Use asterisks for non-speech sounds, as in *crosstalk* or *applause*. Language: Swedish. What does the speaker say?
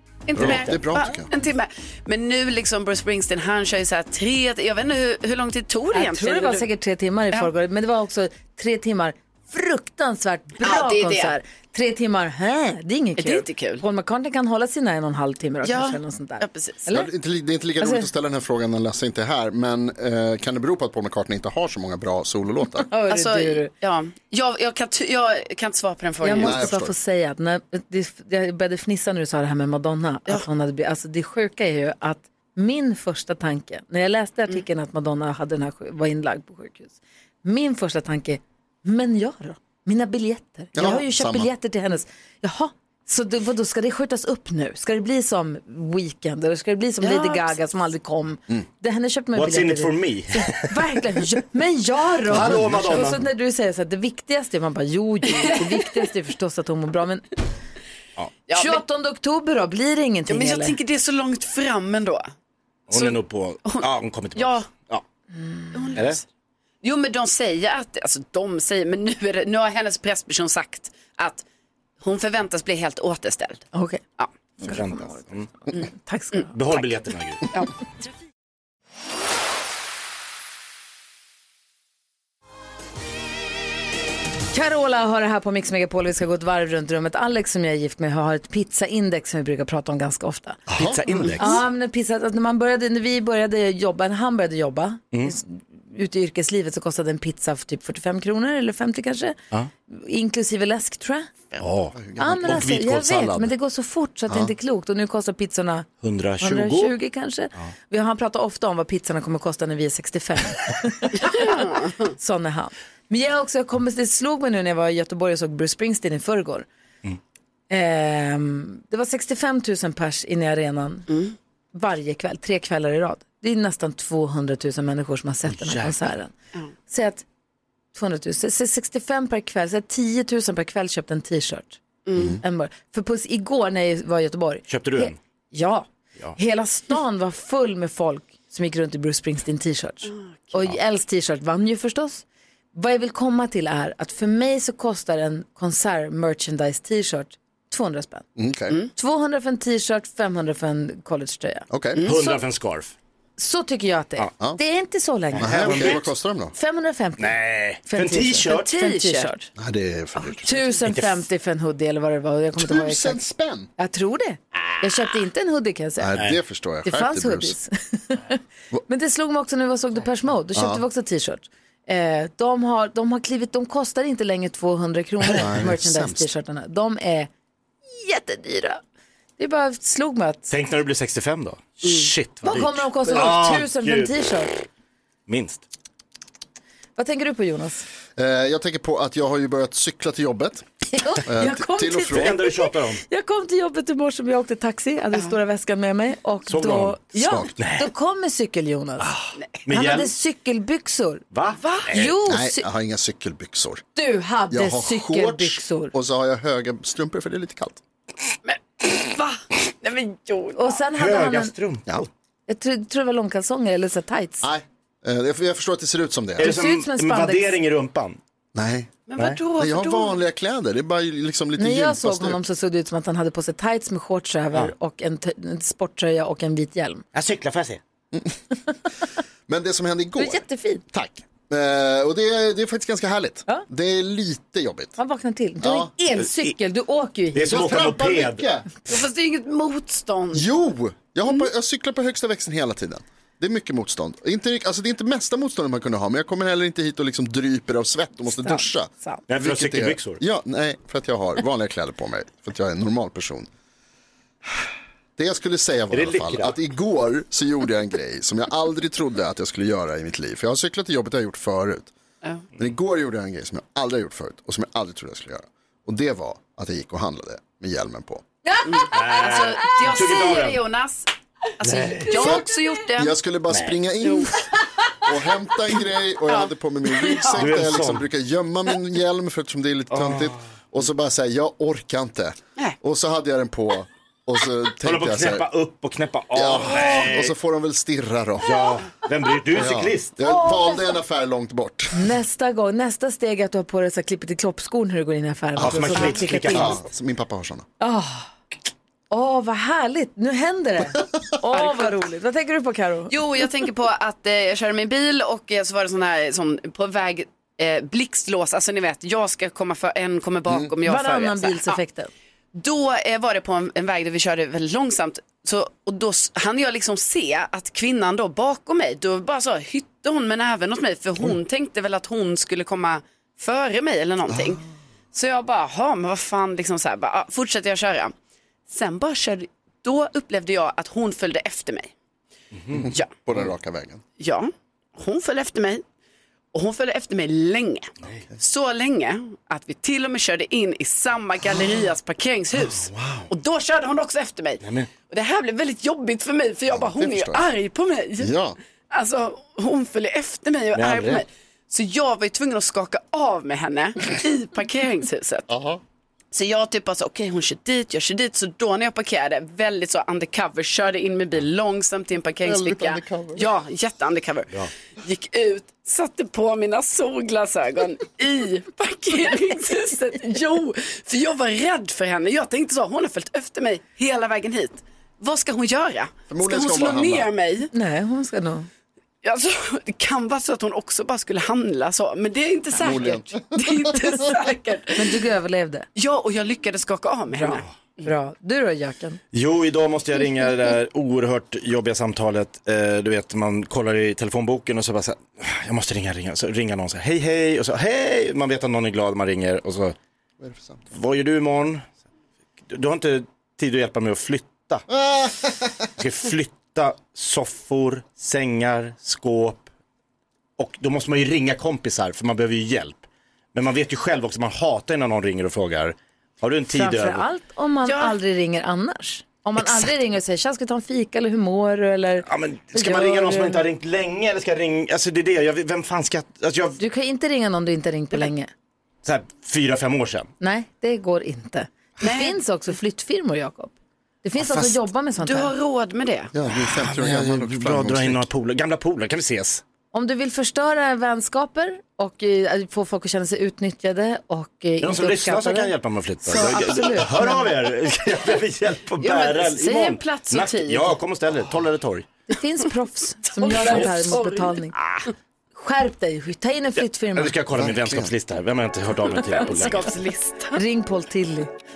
Inte Bra. mer. Det är bra, Bara tycker En timme. Men nu liksom Bruce Springsteen, han kör ju så här tre, jag vet inte hur, hur lång tid tog det Jag tror egentligen? det var Du- säkert tre timmar i Ja. förrgår, men det var också tre timmar fruktansvärt bra Ja, det är det. konsert. Tre timmar, hä, det är inget kul. Det är inte kul. Paul McCartney kan hålla sina en och en halv timme då, Ja. kanske, eller något sånt där. Ja, precis. Ja, det är inte li- det är inte lika Alltså- roligt att ställa den här frågan när Lasse inte är här, men eh, kan det bero på att Paul McCartney inte har så många *laughs* bra sololåtar? Alltså, ja, jag, jag, kan, ty- jag kan inte svara på den frågan. Jag Nej, måste jag bara få förstår. säga att när, det, jag började fnissa när du sa det här med Madonna. Att hon hade, blivit- alltså det sjuka är ju att min första tanke, när jag läste artikeln att Madonna hade den här, sjuk- var inlagd på sjukhus. Min första tanke, men jag då? Mina biljetter? Ja, jag har ju köpt samma. biljetter till hennes. Jaha, Så då, vadå, ska det skjutas upp nu? Ska det bli som Weekend eller ska det bli som Ja, Lady Gaga precis. som aldrig kom? Det, henne köpte man What's biljetter in it for till. me? *laughs* Verkligen, Ja, men jag då? Hallå, Madonna. Och så när du säger så här, det viktigaste, är- man bara jo, jo, det viktigaste är förstås att hon mår bra, men 28 oktober då, blir det ingenting Ja, men jag eller? tänker det är så långt fram ändå. Hon är nog på... Ja, hon kommer tillbaka. Ja. Ja. Hon- Eller? Jo men de säger att, alltså de säger, men nu, är det, nu har hennes pressperson sagt att hon förväntas bli helt återställd. Okej. Ja. Förväntas. Mm. Tack ska du ha. Behåll biljetterna, Gry. Carola har det här på Mix Megapol. Vi ska gå ett varv runt rummet. Alex som jag är gift med har ett pizzaindex som vi brukar prata om ganska ofta. Pizzaindex? Ja, men en pizza, att när, man började, när vi började jobba, när han började jobba Mm. ute i yrkeslivet så kostade en pizza för typ 45 kronor eller 50 kanske. Ja. Inklusive läsk tror jag. Ja. Ja, men alltså, jag vet, men det går så fort så att det Ja. inte är klokt. Och nu kostar pizzorna 120. 120 kanske. Vi har pratat ofta om vad pizzorna kommer kosta när vi är 65. Sån är han. Men jag har också, jag kommer, det slog mig nu när jag var i Göteborg och såg Bruce Springsteen i förrgår. Ehm, det var 65 000 pers inne i arenan varje kväll, tre kvällar i rad. Det är nästan 200 000 människor som har sett den här jäklar. konserten. Säg att 200 000, säg- säg 65 per kväll, säg att 10 000 per kväll köpte en t-shirt. Mm. En bara- För på, igår när jag var i Göteborg. Köpte du he- en? Ja. Ja. Hela stan var full med folk som gick runt i Bruce Springsteen-t-shirts. Och Els t-shirt vann ju förstås. Vad jag vill komma till är att för mig så kostar en konsert-merchandise-t-shirt 200 spänn. Mm, okej. 200 för en t-shirt, 500 för en collegetröja. Okej. 100 Så, för en scarf. så tycker jag att det är. Ja. Det är inte så länge. Nej, okej, vad kostar de då? 550. Nej, För en t-shirt. För en t-shirt. Nej, det är för dyrt. 1050 för en hoodie eller vad det var. Jag kommer inte ihåg Tusen exakt. spänn? Jag tror det. Jag köpte inte en hoodie kan jag säga. Nej, det förstår jag. Det Skärp fanns dig, Bruce. *laughs* hoodies. Men det slog mig också när jag såg Depeche Mode. Då köpte Ja. vi också t-shirt. Eh, de, har, de har klivit, de kostar inte längre 200 Nej, det kronor, är sämst. merchandise-t-shirtarna. De är jättedyra. Det bara slog mig att, Tänk när du blir 65 då. Shit vad vad dyrt. kommer de kosta Ah, då? 1000 för en gud. t-shirt? Minst. Vad tänker du på *laughs* Jonas? Eh, Jag tänker på att jag har ju börjat cykla till jobbet. Eh, jag, kom till och till, från. Det enda du tjatar om. jag kom till jobbet i morse och jag åkte taxi, jag hade stora väskan med mig. Och Såg du honom? då, ja, Svagt. Nej. då kommer cykel-Jonas. Ah, Med Han hade hjälp? cykelbyxor. Va? Eh, Jo, Nej, cy- jag har inga cykelbyxor. du hade Jag har cykelbyxor. shorts och så har jag höga strumpor för det är lite kallt. Nej men Jonas. Och sen hade han en, strumpor? Ja. jag tror, tror det var långkalsonger eller så här tights. Oh, Nej, eh, jag jag förstår att det ser ut som det. Är det som, som en en spandex. vaddering i rumpan? Nej. Men Nej. vadå? Nej, jag har vadå? vanliga kläder. Det är bara liksom lite När jag gympastut. såg honom så såg det ut som att han hade på sig tights med shorts över och en, t- en sporttröja och en vit hjälm. Jag cyklar får jag se. Men det som hände Du igår, är jättefin. tack. Eh, och det är, det är faktiskt ganska härligt. Det är lite jobbigt. Han vaknade till. Du har Ja. en elcykel, du åker ju Det är hit. som att åka trampar moped. mycket. Ja, Fast det är inget motstånd. Jo, jag, hoppar, jag cyklar på högsta växeln hela tiden. Det är mycket motstånd. Inte, rikt- alltså det är inte mesta motståndet man kunde ha, men jag kommer heller inte hit och liksom dryper av svett och måste duscha. sant. Nej, för du har Vilket är- cykelbyxor. Ja, nej, för att jag har vanliga kläder på mig. För att jag är en normal person. Det jag skulle säga var Är det i alla fall lyckra? att igår så gjorde jag en grej som jag aldrig trodde att jag skulle göra i mitt liv. För jag har cyklat till jobbet och jag har gjort förut. Men igår gjorde jag en grej som jag aldrig har gjort förut och som jag aldrig trodde jag skulle göra. Och det var att jag gick och handlade med hjälmen på. Alltså, jag tog inte av säger det den. Jonas. Alltså, jag har också gjort det. Jag skulle bara springa in *laughs* och hämta en grej och jag hade på mig min ryggsäck Du är en där jag liksom sån. Ah. brukar gömma min hjälm för eftersom det är lite töntigt. Och så bara säga jag orkar inte. Nej. Och så hade jag den på och så Hålla tänkte på att jag så knäppa här. upp och knäppa av. Ja, Nej. och så får de väl stirra då. Ja, vem bryr Du är Ja. cyklist. Jag valde en affär långt bort. Nästa gång, nästa steg är att du har på dig så här klippet i kloppskor när du går in i affären. Ja, så man Så- så- klick- klickar klickar till. Ja, så min pappa har sådana. Åh, vad härligt. Nu händer *laughs* det. Åh, vad roligt. Vad tänker du på Karo? Jo, jag tänker på att eh, jag körde min bil och eh, så var det sån här sån, på väg eh, blixtlås, alltså ni vet, jag ska komma för, en kommer bakom, jag före. Varannan så här. Ja. bilseffekten. Då eh, var det på en, en väg där vi körde väldigt långsamt. Så, och då s- hann jag liksom se att kvinnan då bakom mig, då bara så hytte hon med näven åt mig för hon tänkte väl att hon skulle komma före mig eller någonting. Så jag bara, ha men vad fan, liksom så här, bara, ah, fortsätter jag köra. Sen bara körde, då upplevde jag att hon följde efter mig. Ja. På den raka vägen. Ja, hon följde efter mig. Och hon följde efter mig länge. Så länge att vi till och med körde in i samma gallerias *gasps* Oh, parkeringshus. Och då körde hon också efter mig. Och det här blev väldigt jobbigt för mig för jag bara, hon är ju förstår jag. arg på mig. Ja. Alltså hon följer efter mig och är Med arg på all mig. rätt. Så jag var ju tvungen att skaka av med henne i parkeringshuset. Så jag typ bara så, okej hon kör dit, jag kör dit. Så då när jag parkerade, väldigt så undercover, körde in min bil långsamt i en parkeringsficka. Väldigt undercover. Ja, jätteundercover. Gick ut, satte på mina solglasögon i parkeringshuset. Jo, för jag var rädd för henne. Jag tänkte så, hon har följt efter mig hela vägen hit. Vad ska hon göra? Ska Förmodligen hon ska slå hon bara ner hamna. mig? Nej, hon ska nog... Alltså, det kan vara så att hon också bara skulle handla så, men det är inte Förmodligen. säkert. Det är inte säkert. Men du överlevde? Ja, och jag lyckades skaka av med henne. Bra. Du då, Jöken? Jo, idag måste jag ringa det där *laughs* oerhört jobbiga samtalet. Eh, du vet, man kollar i telefonboken och så bara så här, jag måste ringa, ringa. Så ringer någon så här, hej, hej, och så hej, man vet att någon är glad, man ringer och så, Vad är det för samtal? vad gör du imorgon? Du, du har inte tid att hjälpa mig att flytta. Jag *laughs* ska flytta soffor, sängar, skåp. Och då måste man ju ringa kompisar, för man behöver ju hjälp. Men man vet ju själv också, man hatar ju när någon ringer och frågar, har du en tid över? Framförallt om man aldrig ringer annars. Om man aldrig ringer och säger tja, ska vi ta en fika eller hur mår du? Eller, ja, men, Ska man ringa någon som inte har ringt länge eller ska jag ringa, alltså det är det, jag, vet- vem fan ska, alltså jag, Du kan inte ringa någon du inte har ringt på länge. så här fyra, fem år sedan. Nej, det går inte. Det finns också flyttfirmor, Jakob. Det finns Ja, alltså fast att jobba med sånt du här. har råd med det. Ja, du är 50 år Ah, men gammal det är och bra att dra in framgångsrik. några polare, gamla polare, kan vi ses? Om du vill förstöra vänskaper och eh, få folk att känna sig utnyttjade och eh, Är det någon som lyssnar som kan hjälpa mig att flytta? Så, Jag- jag- absolut. Hör av er, *laughs* jag behöver hjälp att Jo, men bära. säg Imorgon. en plats och Natt- tid. Ja, kom och ställ dig, Toll eller torg. Det finns proffs som gör det här mot Sorry. Ah. betalning. Skärp dig, ta in en flyttfirma. Nu ska jag kolla min vänskapslista här, vem har jag inte hört av mig till? på länge? Vänskapslista. Ring Paul Tilly.